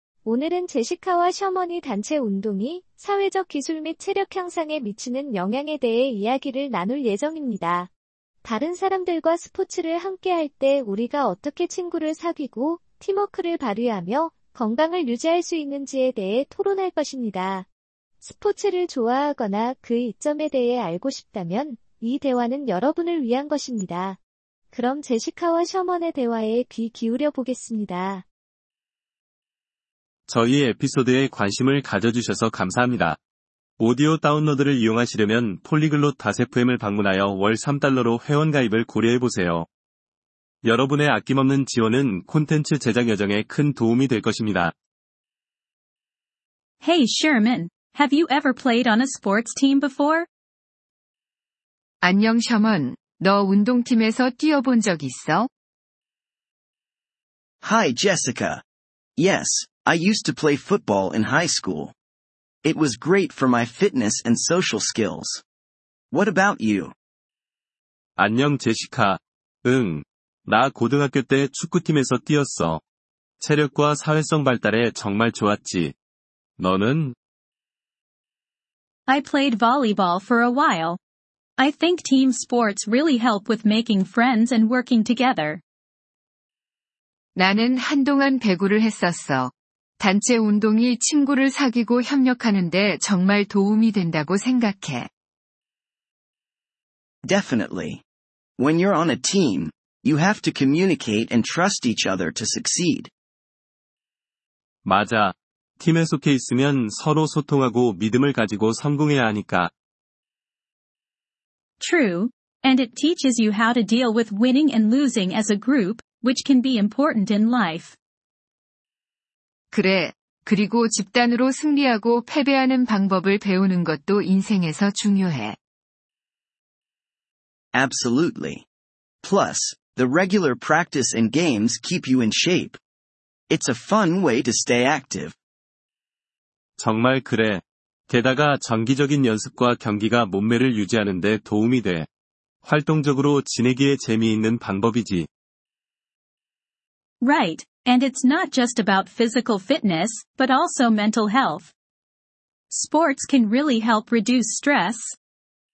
오늘은 제시카와 셔먼이 단체 운동이 사회적 기술 및 체력 향상에 미치는 영향에 대해 이야기를 나눌 예정입니다. 다른 사람들과 스포츠를 함께 할 때 우리가 어떻게 친구를 사귀고 팀워크를 발휘하며 건강을 유지할 수 있는지에 대해 토론할 것입니다. 스포츠를 좋아하거나 그 이점에 대해 알고 싶다면 이 대화는 여러분을 위한 것입니다. 그럼 제시카와 셔먼의 대화에 귀 기울여 보겠습니다. 저희 에피소드에 관심을 가져주셔서 감사합니다. 오디오 다운로드를 이용하시려면 폴리글롯 다세프엠을 방문하여 월 3달러로 회원가입을 고려해보세요. 여러분의 아낌없는 지원은 콘텐츠 제작 여정에 큰 도움이 될 것입니다. Hey Sherman, have you ever played on a sports team before? 안녕 셔먼, 너 운동팀에서 뛰어본 적 있어? Hi, Jessica. Yes, I used to play football in high school. It was great for my fitness and social skills. What about you? 안녕, 제시카. 응. 나 고등학교 때 축구팀에서 뛰었어. 체력과 사회성 발달에 정말 좋았지. 너는? I played volleyball for a while. I think team sports really help with making friends and working together. 나는 한동안 배구를 했었어. 단체 운동이 친구를 사귀고 협력하는데 정말 도움이 된다고 생각해. Definitely. When you're on a team, you have to communicate and trust each other to succeed. 맞아. 팀에 속해 있으면 서로 소통하고 믿음을 가지고 성공해야 하니까 True. And it teaches you how to deal with winning and losing as a group, which can be important in life. 그래. 그리고 집단으로 승리하고 패배하는 방법을 배우는 것도 인생에서 중요해. Absolutely. Plus, the regular practice and games keep you in shape. It's a fun way to stay active. 정말 그래. 게다가 정기적인 연습과 경기가 몸매를 유지하는 데 도움이 돼. 활동적으로 지내기에 재미있는 방법이지. Right, and it's not just about physical fitness, but also mental health. Sports can really help reduce stress.